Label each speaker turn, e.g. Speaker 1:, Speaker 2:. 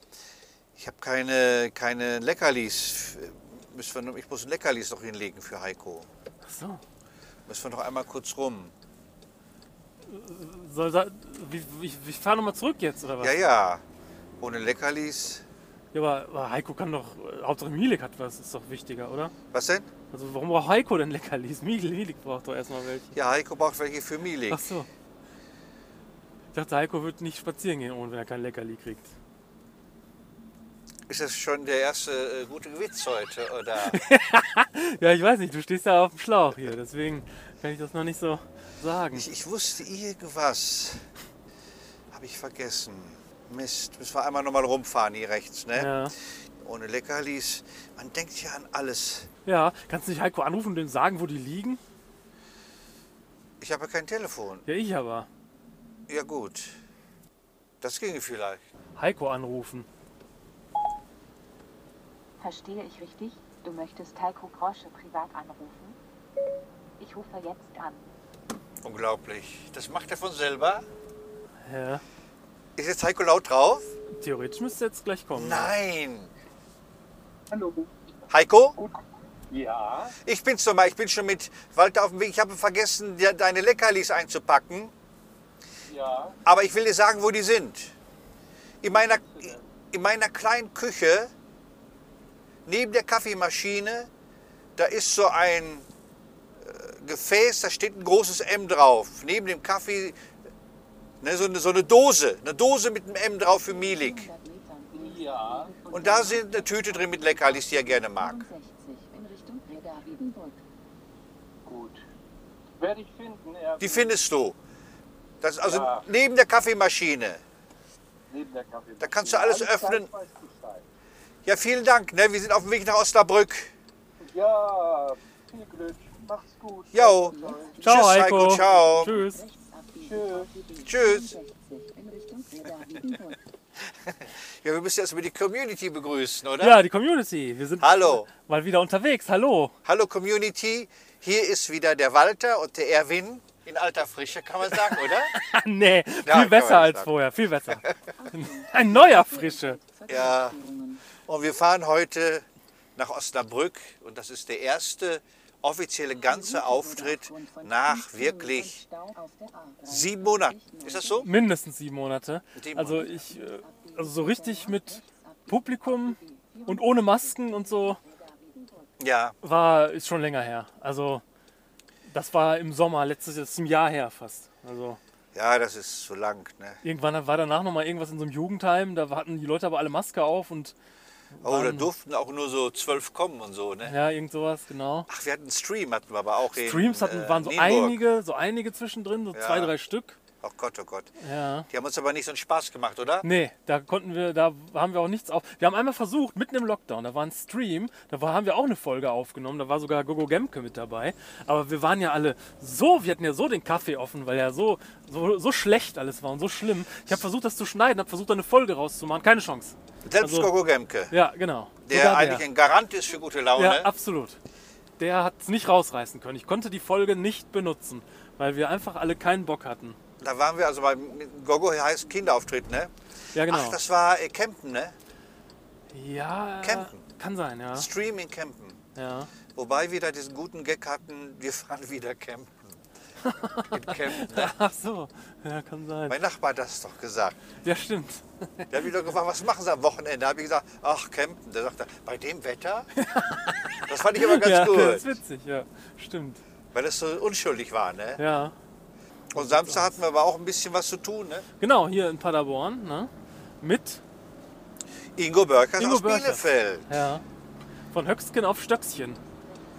Speaker 1: Ich habe keine, keine Leckerlis. Müssen wir, noch- ich muss ein Leckerlis noch hinlegen für Heiko.
Speaker 2: Ach so.
Speaker 1: Müssen wir noch einmal kurz rum.
Speaker 2: Soll, soll, wie, ich ich fahre nochmal zurück jetzt, oder was?
Speaker 1: Ja, ja. Ohne Leckerlis.
Speaker 2: Ja, aber, aber Heiko kann doch. äh, Hauptsache Milik hat was, ist doch wichtiger, oder?
Speaker 1: Was denn?
Speaker 2: Also warum braucht Heiko denn Leckerlis? Milik, Milik braucht doch erstmal welche.
Speaker 1: Ja, Heiko braucht welche für Milik.
Speaker 2: Ach so. Ich dachte, Heiko wird nicht spazieren gehen, ohne wenn er kein Leckerli kriegt.
Speaker 1: Ist das schon der erste äh, gute Witz heute, oder?
Speaker 2: Ja, ich weiß nicht, du stehst ja auf dem Schlauch hier, deswegen kann ich das noch nicht so sagen.
Speaker 1: Ich, ich wusste irgendwas. Habe ich vergessen. Mist, müssen wir einmal nochmal rumfahren hier rechts, ne?
Speaker 2: Ja.
Speaker 1: Ohne Leckerlis. Man denkt ja an alles.
Speaker 2: ja, kannst du nicht Heiko anrufen und dem sagen, wo die liegen?
Speaker 1: Ich habe ja kein Telefon.
Speaker 2: Ja, ich aber.
Speaker 1: Ja gut. Das ginge vielleicht.
Speaker 2: Heiko anrufen.
Speaker 3: Verstehe ich richtig? Du möchtest Heiko Grosche privat anrufen? Ich rufe jetzt an.
Speaker 1: Unglaublich. Das macht er von selber.
Speaker 2: Ja,
Speaker 1: Ist jetzt Heiko laut drauf?
Speaker 2: theoretisch müsste jetzt gleich kommen.
Speaker 1: Nein.
Speaker 4: Hallo.
Speaker 1: Heiko?
Speaker 4: Ja,
Speaker 1: Ich bin's nochmal. Ich bin schon mit Walter auf dem Weg. Ich habe vergessen, dir deine Leckerlis einzupacken.
Speaker 4: ja.
Speaker 1: Aber ich will dir sagen, wo die sind. In meiner, in meiner kleinen Küche, neben der Kaffeemaschine, da ist so ein äh, Gefäß, da steht ein großes M drauf. Neben dem Kaffee, ne, so, eine, so eine Dose, eine Dose mit einem M drauf für Milik.
Speaker 3: 100 Metern
Speaker 4: Ja.
Speaker 1: Und da sind eine Tüte drin mit Leckerlis, die er gerne mag.
Speaker 3: 65 in Richtung Breda-Wiedenburg.
Speaker 4: Gut. Werde ich finden. Er
Speaker 1: Die findest du. Das ist also
Speaker 4: Ja.
Speaker 1: neben der Kaffeemaschine.
Speaker 4: neben der Kaffee.
Speaker 1: Da kannst du alles öffnen.
Speaker 4: Weiß Bescheid.
Speaker 1: Ja, vielen Dank. Ne? Wir sind auf dem Weg nach Osnabrück.
Speaker 4: Ja, viel Glück. Macht's gut.
Speaker 1: Jo.
Speaker 2: Ciao, Heiko.
Speaker 1: Tschüss, Heiko. Ciao.
Speaker 2: Tschüss.
Speaker 3: Rechts abbiegen
Speaker 4: Tschüss.
Speaker 3: auf die B
Speaker 1: Tschüss.
Speaker 3: 65 in Richtung Breda-Wiedenburg.
Speaker 1: Ja, wir müssen erstmal die Community begrüßen, oder?
Speaker 2: Ja, die Community. Wir sind
Speaker 1: Hallo.
Speaker 2: mal wieder unterwegs. Hallo.
Speaker 1: Hallo Community, hier ist wieder der Walter und der Erwin. In alter Frische kann man sagen, oder?
Speaker 2: Ah, nee,
Speaker 1: kann
Speaker 2: viel
Speaker 1: man nicht
Speaker 2: besser als
Speaker 1: sagen.
Speaker 2: vorher. Viel besser. Ein neuer Frische.
Speaker 1: Ja.
Speaker 3: Verkehrsführungen.
Speaker 1: Und wir fahren heute nach Osnabrück und das ist der erste offizielle ganze Auftritt nach wirklich sieben Monaten. Ist das so?
Speaker 2: Mindestens sieben Monate.
Speaker 1: Sieben
Speaker 2: Also
Speaker 1: Monate.
Speaker 2: ich, äh, also so richtig mit Publikum und ohne Masken und so.
Speaker 1: Ja,
Speaker 2: war, ist schon länger her. Also, das war im Sommer, letztes Jahr, das ist ein Jahr her fast. Also,
Speaker 1: ja, das ist so lang. Ne?
Speaker 2: irgendwann war danach nochmal irgendwas in so einem Jugendheim, da hatten die Leute aber alle Maske auf und
Speaker 1: Oh, da durften auch nur so zwölf kommen und so. Ne?
Speaker 2: ja, irgend sowas, genau.
Speaker 1: Ach, wir hatten einen Stream, hatten wir aber auch. in,
Speaker 2: Streams hatten,
Speaker 1: äh,
Speaker 2: waren so
Speaker 1: Nienburg.
Speaker 2: einige, so einige zwischendrin, so zwei, drei Stück.
Speaker 1: Oh Gott, oh Gott.
Speaker 2: Ja.
Speaker 1: Die haben uns aber nicht so einen Spaß gemacht, oder?
Speaker 2: Nee, da konnten wir, da haben wir auch nichts auf. Wir haben einmal versucht, mitten im Lockdown, da war ein Stream, da war, haben wir auch eine Folge aufgenommen, da war sogar Gogo Gemke mit dabei. Aber wir waren ja alle so, wir hatten ja so den Kaffee offen, weil ja so, so, so schlecht alles war und so schlimm. Ich habe versucht, das zu schneiden, habe versucht, da eine Folge rauszumachen, keine Chance.
Speaker 1: Selbst
Speaker 2: also-
Speaker 1: Gogo Gemke,
Speaker 2: Ja, genau.
Speaker 1: der
Speaker 2: Sogar
Speaker 1: eigentlich ein Garant ist für gute Laune.
Speaker 2: Ja, absolut. Der hat es nicht rausreißen können. Ich konnte die Folge nicht benutzen, weil wir einfach alle keinen Bock hatten.
Speaker 1: Da waren wir also beim Gogo heißt Kinderauftritt, ne?
Speaker 2: Ja, genau.
Speaker 1: Ach, das war äh, Campen, ne?
Speaker 2: ja,
Speaker 1: Campen.
Speaker 2: kann sein, ja.
Speaker 1: Stream in Campen.
Speaker 2: ja.
Speaker 1: Wobei wir da diesen guten Gag hatten, wir fahren wieder campen. In Campen. Ne?
Speaker 2: Ach so, ja, kann sein.
Speaker 1: Mein Nachbar hat das doch gesagt.
Speaker 2: Ja, stimmt.
Speaker 1: Der hat mich doch gefragt, was machen Sie am Wochenende? Da habe ich gesagt, ach, campen. Da sagt er, bei dem Wetter? Das fand ich aber ganz
Speaker 2: ja, Das ist
Speaker 1: gut,
Speaker 2: witzig, ja. Stimmt.
Speaker 1: weil das so unschuldig war. Ne?
Speaker 2: Ja.
Speaker 1: Und Samstag hatten wir aber auch ein bisschen was zu tun. Ne?
Speaker 2: Genau, hier in Paderborn, ne? Mit,
Speaker 1: Ingo Börkers
Speaker 2: Ingo
Speaker 1: aus
Speaker 2: Börkers.
Speaker 1: Bielefeld.
Speaker 2: ja. Von Höcksken auf Stöckchen.